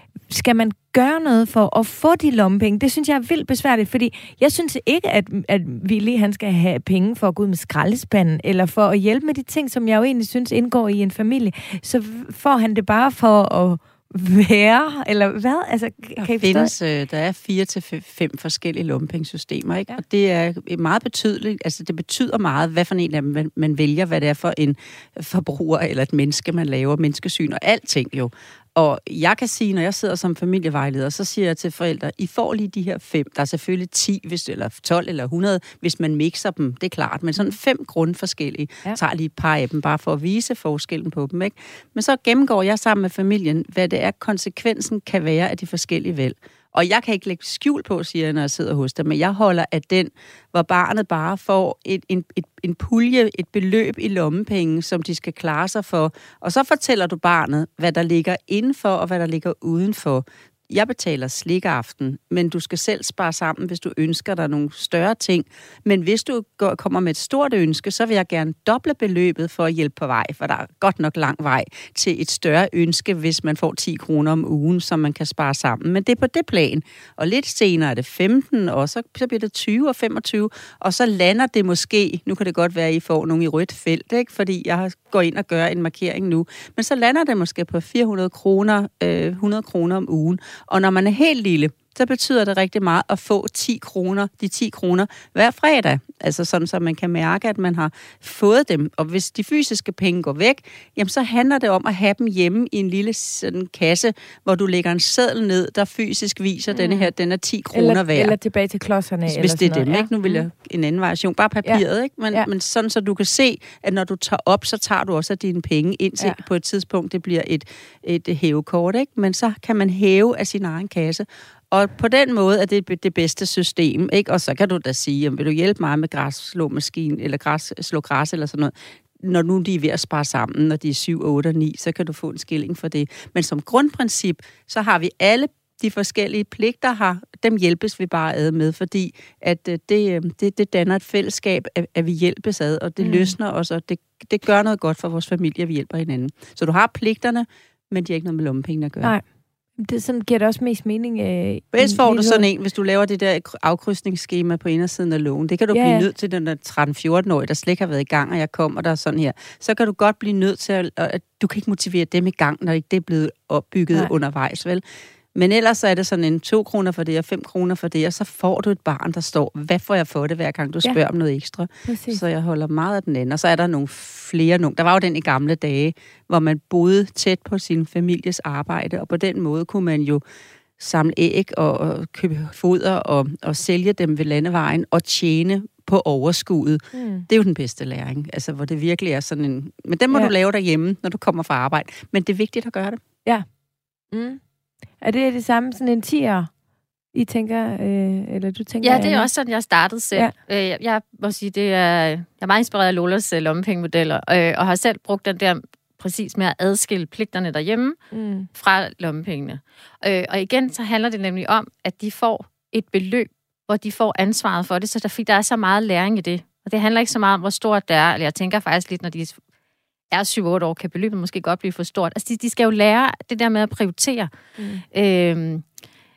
skal man gøre noget for at få de lommepenge? Det synes jeg er vildt besværligt, fordi jeg synes ikke, at, at Willy han skal have penge for at gå ud med skraldespanden, eller for at hjælpe med de ting, som jeg jo egentlig synes indgår i en familie. Så får han det bare for at være, eller hvad? Altså, kan der, I findes, øh, der er fire til fem forskellige lommepengesystemer, ikke? Ja. og det er meget betydeligt. Altså, det betyder meget, hvad for en af dem man, man vælger, hvad det er for en forbruger eller et menneske, man laver, menneskesyn og alting jo. Og jeg kan sige, når jeg sidder som familievejleder, så siger jeg til forældre, I får lige de her fem. Der er selvfølgelig 10, hvis, eller 12 eller 100, hvis man mixer dem, det er klart. Men sådan fem grundforskellige. Ja. tager lige et par af dem, bare for at vise forskellen på dem. Ikke? Men så gennemgår jeg sammen med familien, hvad det er, konsekvensen kan være af de forskellige valg. Og jeg kan ikke lægge skjul på, siger jeg, når jeg sidder hos dig, men jeg holder at den, hvor barnet bare får et, en, et, en pulje, et beløb i lommepenge, som de skal klare sig for. Og så fortæller du barnet, hvad der ligger indenfor og hvad der ligger udenfor jeg betaler slikaften, men du skal selv spare sammen, hvis du ønsker dig nogle større ting. Men hvis du går, kommer med et stort ønske, så vil jeg gerne doble beløbet for at hjælpe på vej, for der er godt nok lang vej til et større ønske, hvis man får 10 kroner om ugen, som man kan spare sammen. Men det er på det plan. Og lidt senere er det 15, og så, så bliver det 20 og 25, og så lander det måske, nu kan det godt være, at I får nogle i rødt felt, ikke? fordi jeg går ind og gør en markering nu, men så lander det måske på 400 kroner, øh, 100 kroner om ugen. Og når man er helt lille, så betyder det rigtig meget at få 10 kroner, de 10 kroner hver fredag. Altså sådan, så man kan mærke, at man har fået dem. Og hvis de fysiske penge går væk, jamen så handler det om at have dem hjemme i en lille sådan, kasse, hvor du lægger en seddel ned, der fysisk viser, mm. denne her, den er 10 kroner værd. Eller tilbage til klodserne. Hvis eller det er dem, ja. ikke? Nu vil jeg mm. en anden variation. Bare papiret, ja. ikke? Men, ja. men sådan, så du kan se, at når du tager op, så tager du også dine penge indtil ja. på et tidspunkt, det bliver et, et hævekort, ikke? Men så kan man hæve af sin egen kasse. Og på den måde er det det bedste system, ikke? Og så kan du da sige, vil du hjælpe mig med græsslåmaskinen, eller græs, slå græs eller sådan noget? Når nu de er ved at spare sammen, når de er 7, 8 og 9, så kan du få en skilling for det. Men som grundprincip, så har vi alle de forskellige pligter har, dem hjælpes vi bare ad med, fordi at øh, det, øh, det, det danner et fællesskab, at, at vi hjælpes ad, og det mm. løsner os, og det, det gør noget godt for vores familie, at vi hjælper hinanden. Så du har pligterne, men de har ikke noget med lommepengene at gøre. Nej. Det sådan giver det også mest mening. Øh, Bedst får du sådan en, hvis du laver det der afkrydsningsskema på indersiden af loven. Det kan du ja, blive nødt til, den der 13-14-årige, der slet ikke har været i gang, og jeg kommer der sådan her. Så kan du godt blive nødt til, at, at du kan ikke motivere dem i gang, når det er blevet opbygget Nej. undervejs, vel? Men ellers så er det sådan en 2 kroner for det og 5 kroner for det, og så får du et barn, der står, hvad får jeg for det, hver gang du spørger ja. om noget ekstra. Præcis. Så jeg holder meget af den anden. Og så er der nogle flere. Nogle. Der var jo den i gamle dage, hvor man boede tæt på sin families arbejde, og på den måde kunne man jo samle æg og, og købe foder og, og sælge dem ved landevejen og tjene på overskuddet. Mm. Det er jo den bedste læring, altså hvor det virkelig er sådan en... Men den må ja. du lave derhjemme, når du kommer fra arbejde. Men det er vigtigt at gøre det. Ja. Mm. Er det det samme, sådan en tiger? I tænker, øh, eller du tænker... Ja, det er også sådan, jeg startede selv. Ja. Øh, jeg må sige, det er, jeg er meget inspireret af Lolas øh, lommepengemodeller, øh, og har selv brugt den der præcis med at adskille pligterne derhjemme mm. fra lommepengene. Øh, og igen, så handler det nemlig om, at de får et beløb, hvor de får ansvaret for det, så der, der er så meget læring i det. Og det handler ikke så meget om, hvor stort det er, eller jeg tænker faktisk lidt, når de er 7-8 år, kan beløbet måske godt blive for stort. Altså, de, de skal jo lære det der med at prioritere. Mm. Øhm,